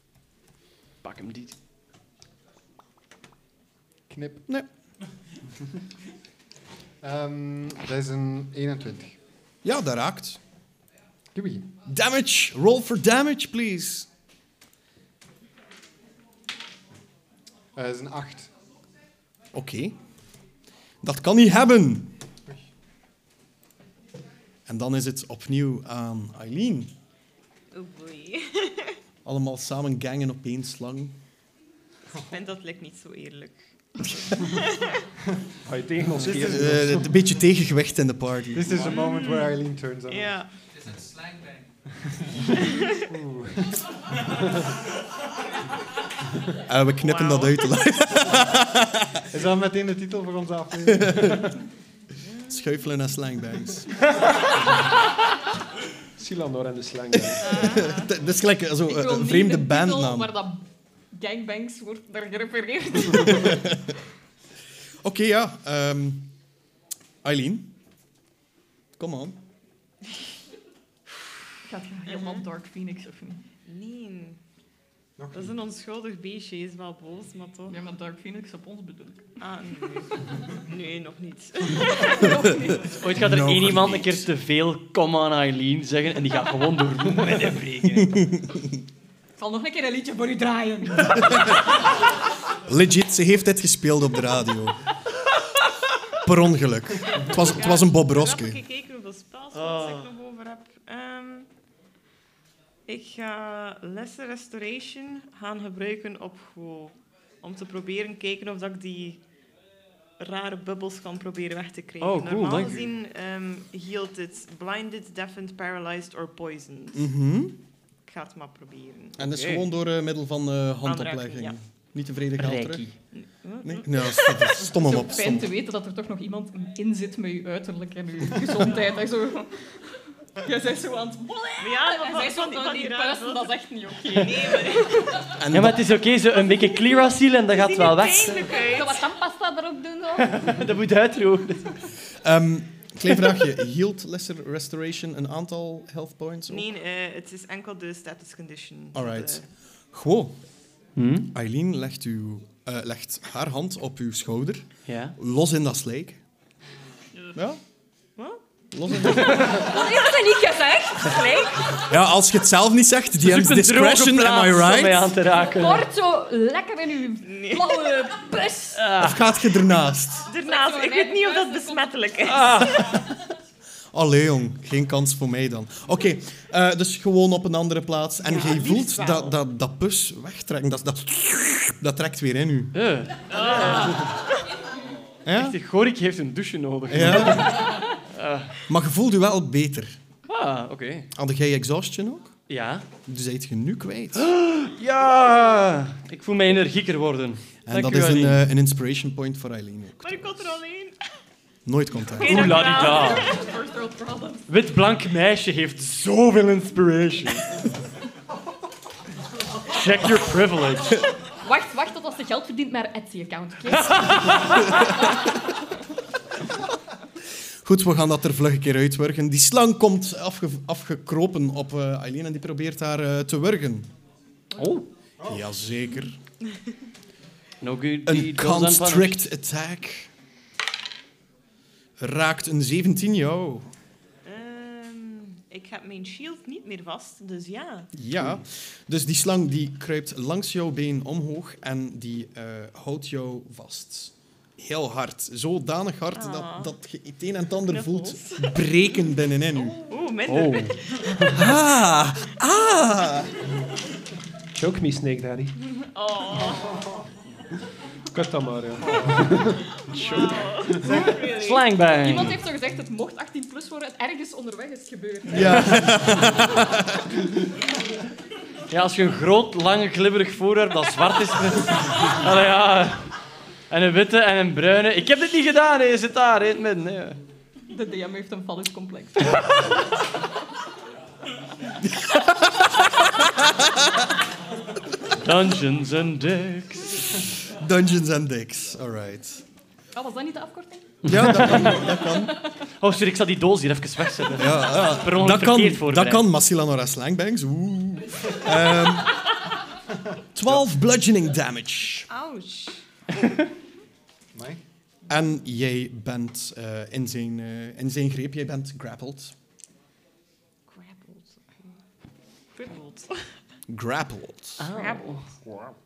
Pak hem niet. Knip. Nee. Ehm, dat is een 21. Ja, dat raakt. Kiwi. Damage. Roll for damage, please. Eh, dat is een 8. Oké. Dat kan hij hebben. En dan is het opnieuw aan Eileen. Oh boy. Allemaal samen gangen op één slang. Ik vind dat lijkt niet zo eerlijk. Ga je tegen ons Eh, keren? een beetje tegengewicht in de party. This is the moment where Eileen turns on. Ja. Oeh. Eh, we knippen Wauw. dat uit. eh, Is dat meteen de titel voor onze aflevering? Schuifelen naar slangbangs. Silanor en de slang. ja. Het het is gelijk zo, Ik eh, wil een niet vreemde de titel bandnaam. waar dat gangbangs wordt naar gerefereerd. Oké, ja. ehm, Eileen. Kom aan. Gaat helemaal Dark Phoenix of niet? Nee. Nog Dat is een onschuldig beestje. Hij is wel boos, maar toch. Ja, maar Dark Phoenix op ons bedoel ik. Ah, nee. Nee, nog niet. Ooit gaat er Nog één iemand een niet. keer te veel kom aan Eileen zeggen en die gaat gewoon door met de vregen. Ik zal nog een keer een liedje voor u draaien. Legit, ze heeft dit gespeeld op de radio. Per ongeluk. Het was, het was een Bob Ik heb Roske. even gekeken hoeveel spelslot ik nog over heb. Ehm, ik ga Lesser Restoration gaan gebruiken op Go. Om te proberen kijken of dat ik die rare bubbels kan proberen weg te krijgen. Oh, cool, Normaal dank u. gezien ehm healt het blinded, deafened, paralyzed or poisoned. Mm. Mhm. Ik ga het maar proberen. En dat is Oké. gewoon door eh, middel van eh handoplegging. Aanraking, ja. Niet tevreden geld terug? Reiki. Nee, nee stom, stom hem Zo op. fijn Stom. te weten dat er toch nog iemand in zit met je uiterlijk en je gezondheid. En zo. Jij bent zo aan het... Maar ja, Jij bent zo aan van die, het van die rare persen, dat bubbels. is echt niet oké. Nee, maar die En Ja, maar het is oké, zo een beetje clearaciel en dat gaat zien wel er weg. pijnlijk Zo uit. wat tandpasta erop doen, zo. Dat moet uitdrogen. ehm, klein vraagje. Hield Lesser Restoration een aantal health points? op? Nee, eh, het is enkel de status condition. Alright. De- Gewoon. Eileen legt, uw, eh, legt haar hand op uw schouder. Ja. Los in dat slijk. Ja? Wat? Los in dat Wat heeft ze niet gezegd? Gelijk. Ja, als je het zelf niet zegt, DM's Zoekt een discretion, droge am I plaats om mij aan right? te raken. Kort zo lekker in uw blauwe bus. Of gaat je ernaast? Daarnaast, ik weet niet of dat besmettelijk is. Allee jong, geen kans voor mij dan. Oké, eh, dus gewoon op een andere plaats. En Ja, jij liefst voelt wel. dat, dat, dat pus wegtrekken. Dat, dat, dat trekt weer in u. Eh, Ja? echt, Gorik heeft een douche nodig. ja? Maar je voelt je wel beter. Ah, oké. Had jij exhaustion ook? Ja. Dus zijt je nu kwijt. Ja! Ik voel mij energieker worden. en dat u, is een, Annie. eh, een inspiration point voor Eileen ook. Maar ik kon er alleen. Nooit contact. Oeh, la di da. First world problems. Wit blank meisje heeft zoveel inspiration. Check your privilege. Wacht, wacht tot als ze geld verdient met haar Etsy-account. oké? Goed, we gaan dat er vlug een keer uitwerken. Die slang komt afge afgekropen op eh, Eileen en die probeert haar eh, te wurgen. Oh. Jazeker. No good Een deed goes unpunished. constrict attack. Raakt een 17 jou. Ehm, ik heb mijn shield niet meer vast, dus ja. Ja. Dus die slang die kruipt langs jouw been omhoog en die eh, houdt jou vast. Heel hard. Zodanig hard Ah. dat, dat je het een en het ander voelt Knuffels. breken binnenin u. Oeh, minder. Oh. Ah! Ah! Choke me, Snake Daddy. Oh. Kut dat maar, ja. Oh. Really. Slangbang. Iemand heeft zo gezegd, het mocht 18 plus worden. Het ergens onderweg is gebeurd. Ja. Ja, als je een groot, lang, glibberig voorwerp dat zwart is... Allee, ja. En een witte en een bruine. Ik heb dit niet gedaan, hè. Je zit daar, hè, in het midden. hè. De DM heeft een valluscomplex. Dungeons and Dicks. Dungeons and Dicks. Alright. Ah, was dat niet de afkorting? Ja, dat kan. Dat kan. Oh, sorry, ik zal die doos hier even wegzetten. Ja, ja. Per ongeluk Dat verkeerd kan, dat voorbereid. kan Massila Nora Slangbangs. Oeh. Ehm, 12 bludgeoning damage. Ouch. Amai. En jij bent eh, in, zijn, eh, in zijn greep, jij bent grappled. Grappled. Crippled. Grappled. Ah. Grappled.